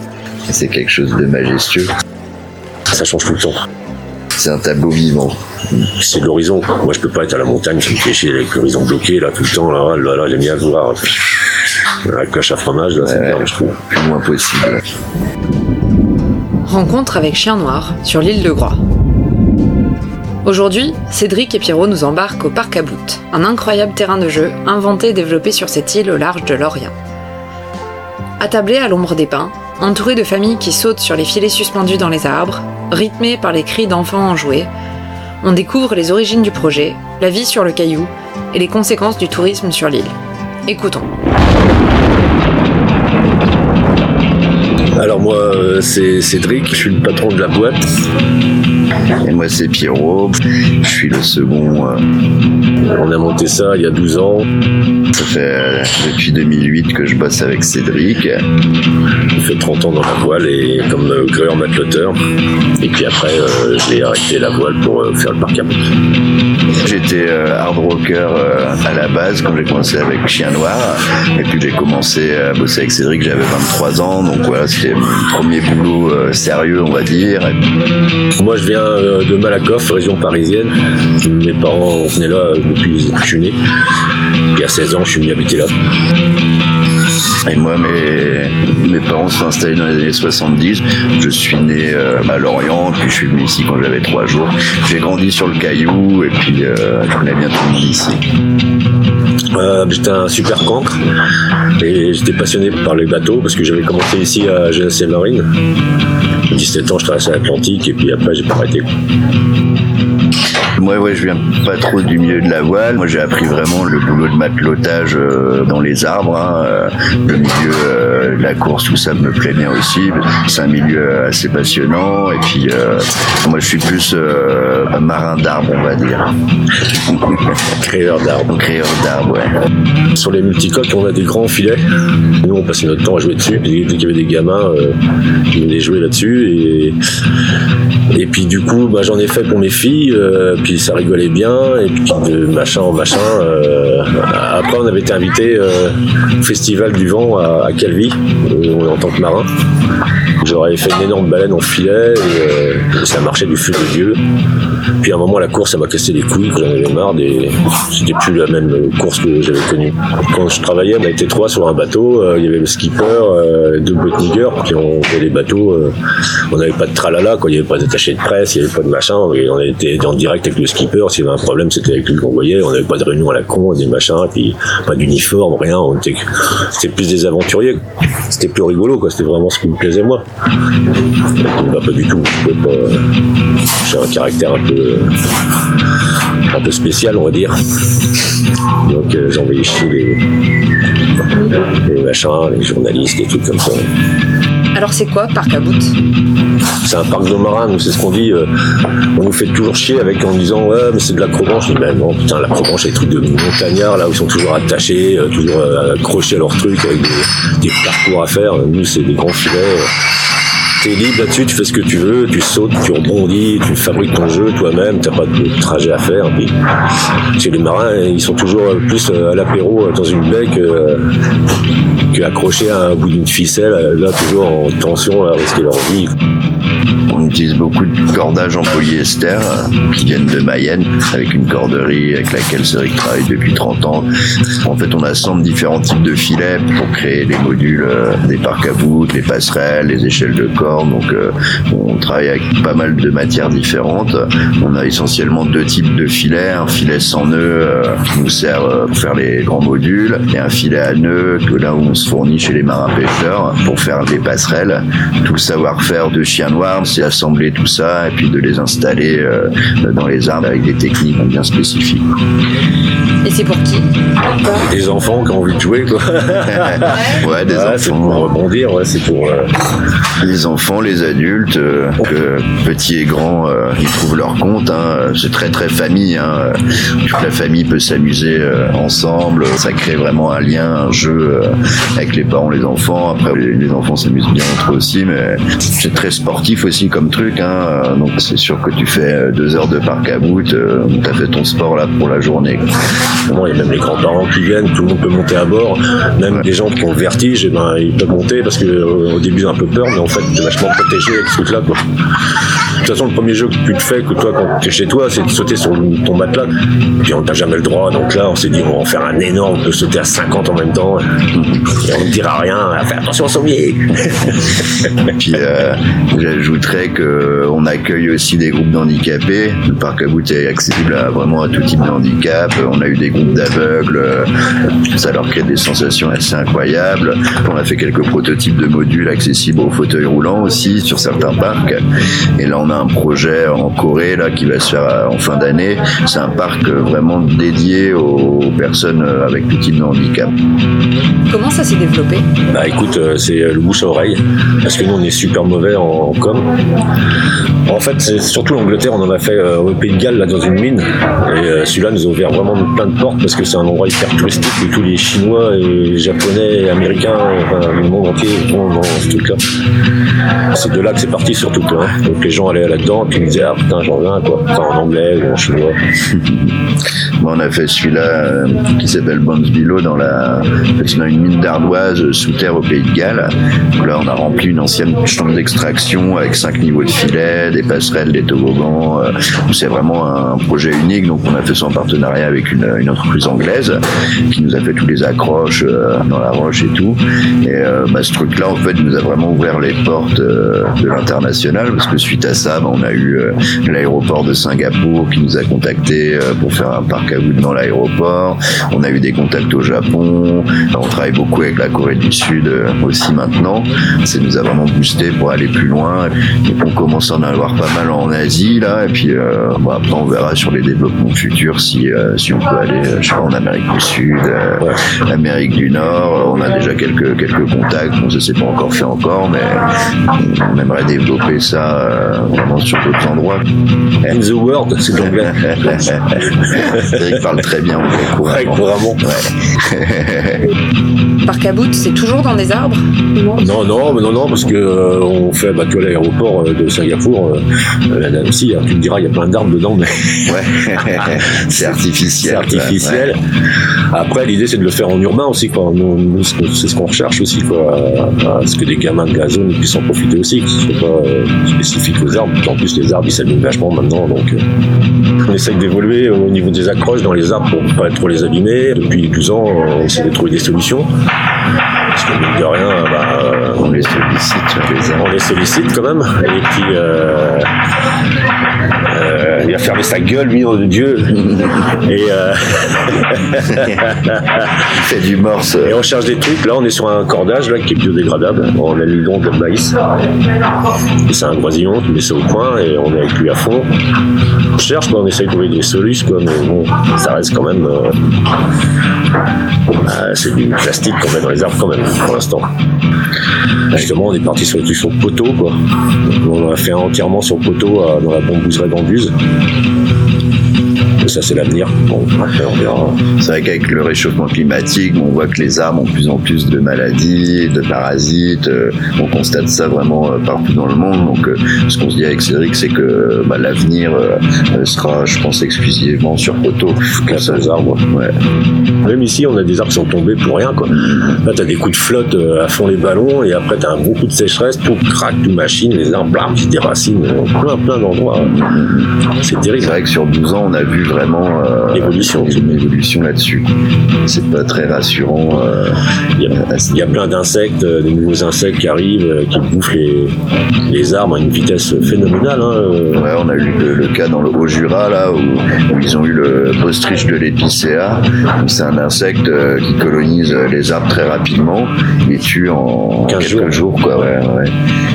C'est quelque chose de majestueux. Ça change tout le temps. C'est un tableau vivant. C'est l'horizon. Moi, je peux pas être à la montagne, ça me fait chier avec l'horizon bloqué, là, tout le temps, là, là, là j'aime bien voir. La cloche à fromage, là, c'est Ouais, bien, je trouve. Plus loin possible. Rencontre avec Chien Noir sur l'île de Groix. Aujourd'hui, Cédric et Pierrot nous embarquent au parc à Bout, un incroyable terrain de jeu inventé et développé sur cette île au large de l'Orient. Attablé à l'ombre des pins, entouré de familles qui sautent sur les filets suspendus dans les arbres, rythmé par les cris d'enfants enjoués, on découvre les origines du projet, la vie sur le caillou et les conséquences du tourisme sur l'île. Écoutons. Alors moi, euh, c'est Cédric, je suis le patron de la boîte. Et moi, c'est Pierrot. Je suis le second. euh, On a monté ça il y a 12 ans. Ça fait euh, depuis 2008 que je bosse avec Cédric. J'ai fait 30 ans dans la voile et comme euh, gréeur matelotteur. Et puis après, euh, j'ai arrêté la voile pour faire le parc à. J'étais hard rocker à la base quand j'ai commencé avec Chien Noir. Et puis j'ai commencé à bosser avec Cédric, j'avais 23 ans. Donc voilà, c'était mon premier boulot sérieux, on va dire. Moi, je viens euh, de Malakoff, région parisienne. Mes parents venaient là euh, depuis que je suis né. Et à 16 ans, je suis venu habiter là. Et moi, mes, mes parents se sont installés dans les années 70. Je suis né euh, à Lorient, puis je suis venu ici quand j'avais trois jours. J'ai grandi sur le Caillou, et puis euh, je connais bien tout le ici. Euh, j'étais un super cancre et j'étais passionné par les bateaux parce que j'avais commencé ici à Jeunesse et Marine. À 17 ans, je traversais l'Atlantique et puis après, j'ai pas arrêté. Moi, ouais, je viens pas trop du milieu de la voile. Moi, j'ai appris vraiment le boulot de matelotage euh, dans les arbres. hein. Euh, Le milieu euh, de la course, tout ça me plaît bien aussi. C'est un milieu euh, assez passionnant. Et puis, euh, moi, je suis plus euh, un marin d'arbres, on va dire. Créeur d'arbres. Créeur d'arbres, ouais. Sur les multicoques, on a des grands filets. Nous, on passait notre temps à jouer dessus. Dès dès qu'il y avait des gamins, euh, ils venaient jouer là-dessus. Et, et puis, du coup, bah, j'en ai fait pour mes filles. euh, puis ça rigolait bien. Et puis, de machin en machin. euh, après, on avait été invité euh, au Festival du Vent à, Calvi, euh, en tant que marin. J'aurais fait une énorme baleine en filet et, euh, et ça marchait du feu de Dieu. Puis à un moment, la course, ça m'a cassé les couilles, j'en avais marre, des... c'était plus la même course que j'avais connue. Quand je travaillais, on a été trois sur un bateau, euh, il y avait le skipper, euh, deux botniggers, puis on faisait les bateaux, on n'avait pas de tralala, quoi. il n'y avait pas d'attaché de presse, il n'y avait pas de machin, et on était en direct avec le skipper, s'il y avait un problème, c'était avec lui qu'on voyait, on n'avait pas de réunion à la con, des machins, puis pas d'uniforme, rien, c'était plus des aventuriers, c'était plus rigolo, quoi. c'était vraiment ce qui me plaisait moi. Pas du tout, j'ai un caractère un peu un peu spécial, on va dire. Donc euh, envoyé chier les, les machins, les journalistes, des trucs comme ça. Alors c'est quoi Parc à Bout C'est un parc de marins, nous c'est ce qu'on dit. euh, on nous fait toujours chier avec en disant ouais mais c'est de l'acrobranche. Je dis ben non putain l'acrobranche c'est des trucs de montagnards là où ils sont toujours attachés, euh, toujours euh, accrochés à leur truc avec des, parcours à faire. Nous c'est des grands filets. T'es libre là-dessus, tu fais ce que tu veux, tu sautes, tu rebondis, tu fabriques ton jeu toi-même, t'as pas de trajet à faire. Puis, chez les marins, ils sont toujours euh, plus euh, à l'apéro euh, dans une baie que, à un bout d'une ficelle, là toujours en tension à risquer leur vie. On utilise beaucoup de cordages en polyester euh, qui viennent de Mayenne avec une corderie avec laquelle Cédric travaille depuis 30 ans. En fait, on assemble différents types de filets pour créer les modules euh, des parcs à voûtes, les passerelles, les échelles de cordes. Donc, euh, on travaille avec pas mal de matières différentes. On a essentiellement deux types de filets. Un filet sans nœud qui nous sert pour faire les grands modules et un filet à nœud que là où on se fournit chez les marins pêcheurs pour faire des passerelles. Tout le savoir-faire de Chien Noir, c'est assembler tout ça et puis de les installer euh, dans les arbres avec des techniques bien spécifiques. Et c'est pour qui Des enfants qui ont envie de jouer, quoi. Ouais, des Ouais, c'est pour enfants, rebondir, ouais, c'est pour. euh, les enfants, les adultes, euh, que petits et grands, euh, ils trouvent leur compte. hein. C'est très très famille. Hein. Toute la famille peut s'amuser euh, ensemble. Ça crée vraiment un lien, un jeu euh, avec les parents, les enfants. Après, les, les enfants s'amusent bien entre eux aussi, mais c'est très sportif. aussi comme truc. Hein. Donc c'est sûr que tu fais deux heures de parc à bout, tu as fait ton sport là pour la journée. Il y a même les grands-parents qui viennent, tout le monde peut monter à bord. Même des gens qui ont le vertige, eh ben, ils peuvent monter parce qu'au début ils ont un peu peur, mais en fait tu es vachement protégé avec ce truc-là. De toute façon, le premier jeu que tu te fais, que toi, quand tu es chez toi, c'est de sauter sur ton matelas. Puis on t'a jamais le droit. Donc là, on s'est dit, on va en faire un énorme, on peut sauter à 50 en même temps. Et on ne dira rien. Fais attention au sommier. Puis euh, j'ajouterais qu'on accueille aussi des groupes d'handicapés. Le parc à bout est accessible à vraiment à tout type de handicap. On a eu des groupes d'aveugles. Ça leur crée des sensations assez incroyables. On a fait quelques prototypes de modules accessibles aux fauteuils roulants aussi sur certains parcs. Et là, on a un projet en Corée là qui va se faire euh, en fin d'année. C'est un parc euh, vraiment dédié aux personnes euh, avec tout type de handicap. Comment ça s'est développé? Bah écoute, c'est le bouche à oreille parce que nous on est super mauvais en, com. En fait, c'est surtout l'Angleterre, on en a fait au Pays de Galles là dans une mine et celui-là nous a ouvert vraiment plein de portes parce que c'est un endroit hyper touristique et tous les Chinois et Japonais et Américains, enfin, le monde entier vont dans ce truc-là. C'est de là que c'est parti surtout. Hein. Donc les gens allaient là-dedans et puis ils disaient ah putain j'en viens quoi, en anglais ou en chinois. on a fait celui-là euh, qui s'appelle Bones Below dans la, en une mine d'ardoise sous terre au Pays de Galles. là on a rempli une ancienne chambre d'extraction avec cinq niveaux de filets, des passerelles, des toboggans. Euh, c'est vraiment un projet unique. Donc on a fait ça en partenariat avec une, une entreprise anglaise qui nous a fait tous les accroches euh, dans la roche et tout. Et bah, ce truc-là en fait nous a vraiment ouvert les portes de l'international parce que suite à ça, bah, on a eu euh, l'aéroport de Singapour qui nous a contactés euh, pour faire un parc à dans l'aéroport. On a eu des contacts au Japon. On travaille beaucoup avec la Corée du Sud euh, aussi maintenant. Ça nous a vraiment boosté pour aller plus loin. Et on commence à en avoir pas mal en Asie là. Et puis après on verra sur les développements futurs si si on peut aller, je sais pas, en Amérique du Sud, Amérique du Nord. On a déjà quelques quelques contacts. Bon, ça s'est pas encore fait encore, mais on aimerait développer ça euh, vraiment sur d'autres endroits. In the world, c'est l'anglais. Eric parle très bien anglais. Ouais, couramment. Parc à bout, c'est toujours dans des arbres? Non, non, non, non, parce que euh, on fait bah, tu l'aéroport euh, de Singapour. Euh, si, hein, tu me diras, il y a plein d'arbres dedans, mais. Ouais, c'est artificiel. Après, l'idée, c'est de le faire en urbain aussi, quoi. Nous, c'est ce qu'on recherche aussi, quoi. À ce que des gamins de gazon puissent en profiter aussi, que ce soit pas spécifique aux arbres. En plus, les arbres, ils s'allument vachement maintenant, donc. on essaye d'évoluer au niveau des accroches dans les arbres pour pas trop les abîmer. Depuis 12 ans, on essaie de trouver des solutions. Parce que mine de rien, bah, les sollicite. On les sollicite quand même. Et puis, euh, euh, il a fermé sa gueule, lui, de Dieu. Et euh, il fait du morse. Et on cherche des trucs. Là, on est sur un cordage là, qui est biodégradable. On a mis donc de maïs. C'est un voisillon qui met ça au coin et on est avec lui à fond. On essaye de trouver des solutions, quoi, mais bon, ça reste quand même. Euh, c'est du plastique qu'on met dans les arbres quand même, pour l'instant. Justement, on est parti sur, sur le poteau, quoi. on a fait entièrement sur poteau dans la bombouserie d'Anduze ça c'est l'avenir. Bon, on verra. C'est vrai qu'avec le réchauffement climatique, on voit que les arbres ont de plus en plus de maladies, de parasites. Euh, on constate ça vraiment euh, partout dans le monde. Donc, euh, ce qu'on se dit avec Cédric, c'est que bah, l'avenir sera, je pense, exclusivement sur poteau. Grâce aux arbres. Ouais. Même ici, on a des arbres qui sont tombés pour rien. Quoi. Là, tu as des coups de flotte à fond les ballons et après, tu as un bon coup de sécheresse, tout craque, tout machine, les arbres blam, qui déracinent plein, plein d'endroits. C'est terrible. C'est vrai que sur 12 ans, on a vu vraiment euh, évolution. une évolution là-dessus. C'est pas très rassurant. Euh, il, y a, plein d'insectes, euh, des nouveaux insectes qui arrivent, qui bouffent les, les arbres à une vitesse phénoménale. Hein. Ouais, on a eu le, cas dans le Haut-Jura, là, où, ils ont eu le postriche de l'épicéa. C'est un insecte qui colonise les arbres très rapidement et tue en quelques jours. quoi, ouais, ouais.